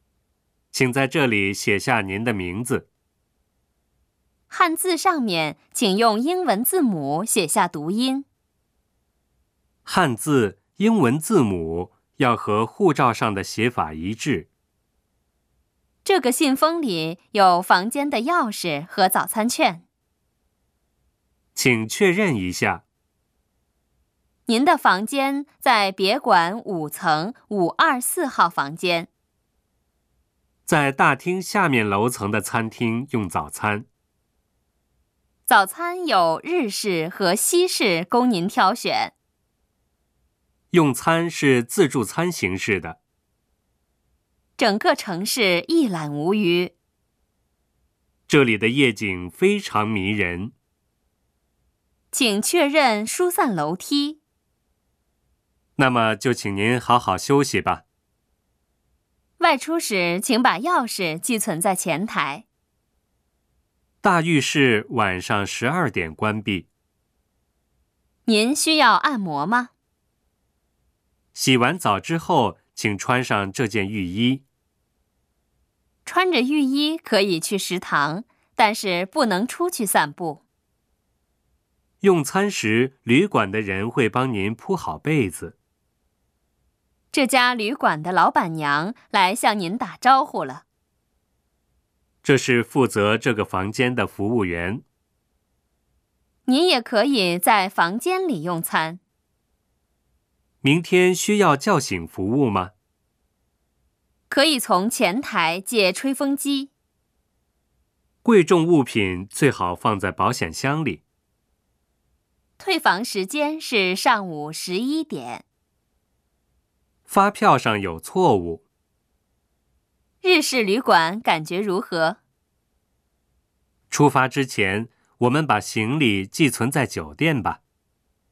请在这里写下您的名字。汉字上面请用英文字母写下读音。汉字、英文字母要和护照上的写法一致。这个信封里有房间的钥匙和早餐券。请确认一下，您的房间在别馆五层五二四号房间。在大厅下面楼层的餐厅用早餐。早餐有日式和西式供您挑选。用餐是自助餐形式的。整个城市一览无余。这里的夜景非常迷人。请确认疏散楼梯。那么就请您好好休息吧。外出时，请把钥匙寄存在前台。大浴室晚上十二点关闭。您需要按摩吗？洗完澡之后，请穿上这件浴衣。穿着浴衣可以去食堂，但是不能出去散步。用餐时，旅馆的人会帮您铺好被子。这家旅馆的老板娘来向您打招呼了。这是负责这个房间的服务员。您也可以在房间里用餐。明天需要叫醒服务吗？可以从前台借吹风机。贵重物品最好放在保险箱里。退房时间是上午十一点。发票上有错误。日式旅馆感觉如何？出发之前，我们把行李寄存在酒店吧。